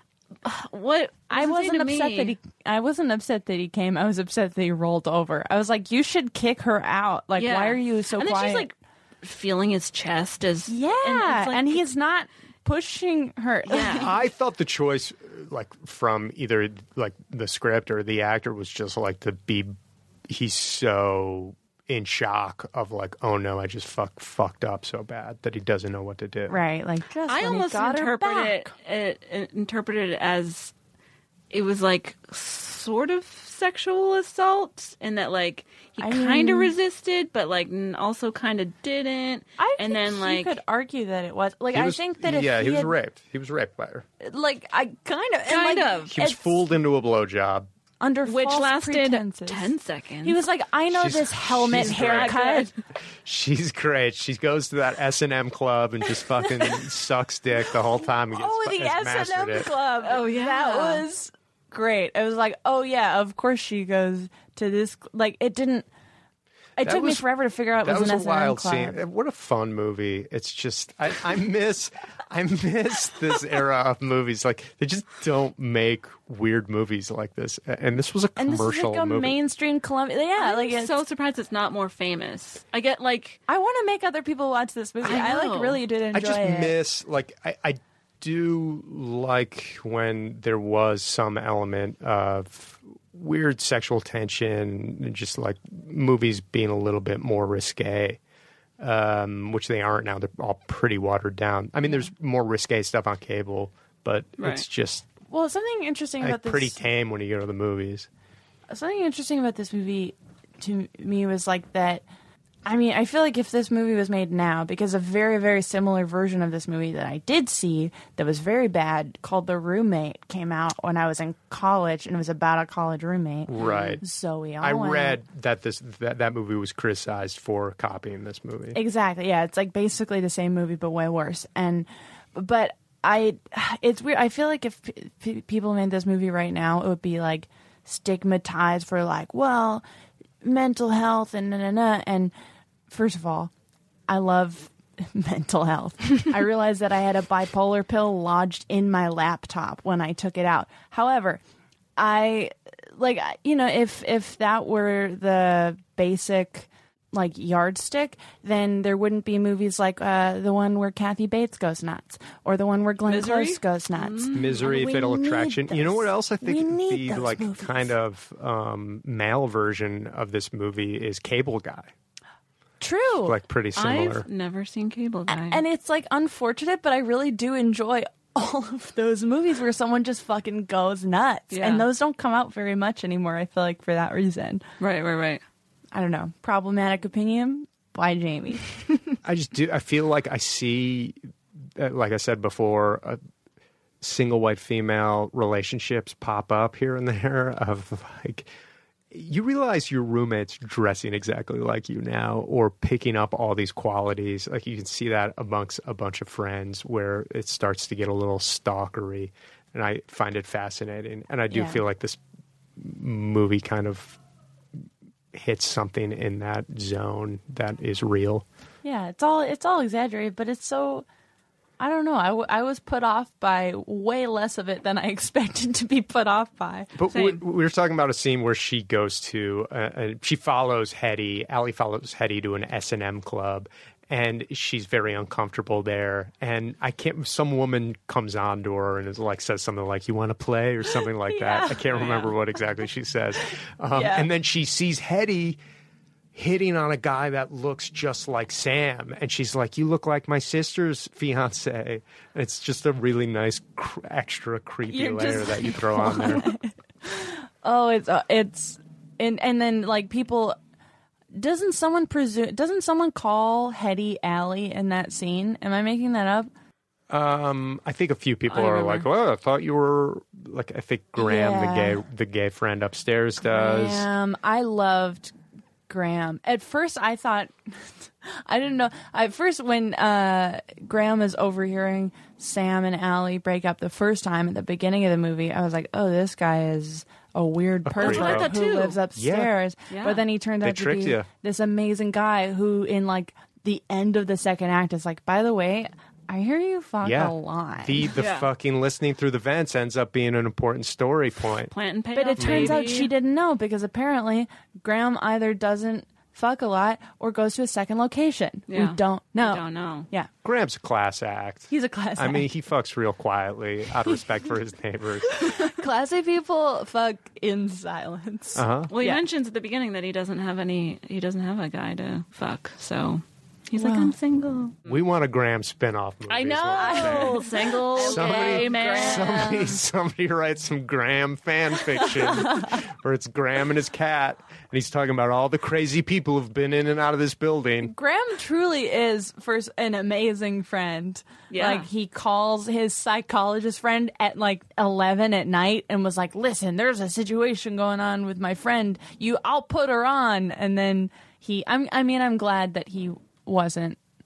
What I wasn't insane to upset me- that he. I wasn't upset that he came. I was upset that he rolled over. I was like, you should kick her out. Like, Yeah. why are you so and quiet? then she's like feeling his chest as yeah, and, and, it's like- he's not pushing her. yeah. I thought the choice, uh, like from either like the script or the actor, was just like to be. He's so in shock of like, oh no, I just fuck, fucked up so bad that he doesn't know what to do. right. Like, just when I he almost got her interpret back. it, it, it interpreted it as it was like sort of sexual assault, and that like he I kind mean- of resisted, but like n- also kind of didn't. I think and then he like could argue that it was like He I was- think that if yeah, he, was had- raped. He was raped by her. Like I kind of and, Kind like, of. He was it's fooled into a blowjob. under which false lasted pretenses. ten seconds. He was like, I know She's- this helmet she's haircut. She's great. She goes to that S and M club and just fucking sucks dick the whole time. And gets, Oh, the has mastered S and M it. club. Oh, yeah. that was great. It was like, oh yeah, of course she goes to this. cl- Like it didn't. It That took me was- forever to figure out it that was was, a an SNL wild club. scene. What a fun movie! It's just I, I miss I miss this era of movies. Like they just don't make weird movies like this. A- And this was a And this is commercial like a movie. mainstream Columbia. Yeah, like I'm it's, so surprised it's not more famous. I get like I want to make other people watch this movie. I I, like know. really did enjoy I just it. miss like I, I do like when there was some element of weird sexual tension, and just like movies being a little bit more risque. Um, which they aren't now. They're all pretty watered down. I mean, there's more risque stuff on cable, but Right. it's just well, something interesting like, about this pretty tame when you go to the movies. something interesting about this movie to me was like that I mean, I feel like if this movie was made now, because a very, very similar version of this movie that I did see that was very bad called The Roommate came out when I was in college and it was about a college roommate. Right. So we all I went- read that this that, that movie was criticized for copying this movie. Exactly. Yeah, it's like basically the same movie but way worse. And but I it's weird. I feel like if p- p- people made this movie right now, it would be like stigmatized for like, well, mental health and na na na and first of all, I love mental health. I realized that I had a bipolar pill lodged in my laptop when I took it out. However, I like I- you know if if that were the basic like yardstick, then there wouldn't be movies like uh, the one where Kathy Bates goes nuts or the one where Glenn Misery? Close goes nuts. Misery, And Mm-hmm. we Fatal need Attraction. You know those. what else I think We need the those like movies. kind of um, male version of this movie is Cable Guy. true. Like pretty similar. I've never seen Cable Guy. and it's like unfortunate, but I really do enjoy all of those movies where someone just fucking goes nuts. Yeah. And those don't come out very much anymore, I feel like, for that reason. right, right, right. I don't know. Problematic opinion? Why Jamie? I just do. I feel like I see, uh, like I said before, uh, single white female relationships pop up here and there of like. You realize your roommate's dressing exactly like you now, or picking up all these qualities. Like you can see that amongst a bunch of friends, where it starts to get a little stalkery, and I find it fascinating. And I do Yeah. feel like this movie kind of hits something in that zone that is real. yeah, it's all it's all exaggerated, but it's so I don't know. I, w- I was put off by way less of it than I expected to be put off by. But we, Same. we were talking about a scene where she goes to, uh, uh, she follows Hetty. Allie follows Hetty to an S and M club, and she's very uncomfortable there. And I can't. Some woman comes on to her and is like, says something like, "You want to play?" or something like that. I can't remember what exactly she says. Um, Yeah. And then she sees Hetty hitting on a guy that looks just like Sam. And she's like, You look like my sister's fiance. And it's just a really nice, cr- extra creepy You're layer just that you throw on there. Oh, it's uh, it's and and then like people doesn't someone presume doesn't someone call Hetty Allie in that scene? Am I making that up? Um, I think a few people I are remember. like, "Well, I thought you were like." I think Graham, Yeah. the gay, the gay friend upstairs, does. Graham, I loved Graham. At first, I thought I didn't know. At first, when uh, Graham is overhearing Sam and Allie break up the first time at the beginning of the movie, I was like, "Oh, this guy is." A weird person freak. That's what I thought, who too. lives upstairs, Yeah. but then he turns They out to be tricked ya. this amazing guy who, in like the end of the second act, is like, "By the way, I hear you fuck Yeah, a lot." the the Yeah. fucking listening through the vents ends up being an important story point. Plant and pay. But it turns out she didn't know because apparently Graham either doesn't fuck a lot or goes to a second location. Yeah. We don't know. don't know. Yeah. Graham's a class act. He's a class I act. mean, he fucks real quietly out of respect for his neighbors. Classy people fuck in silence. Well, he Yeah. mentions at the beginning that he doesn't have any. He doesn't have a guy to fuck. So he's like, I'm single. We want a Graham spinoff movie. is what I'm saying. single Somebody- gay man. Somebody, somebody writes some Graham fan fiction where it's Graham and his cat, and he's talking about all the crazy people who've been in and out of this building. Graham truly is first an amazing friend. Yeah. Like he calls his psychologist friend at like 11 at night and was like, "Listen, there's a situation going on with my friend. You I'll put her on." And then he I'm I mean, I'm glad that he wasn't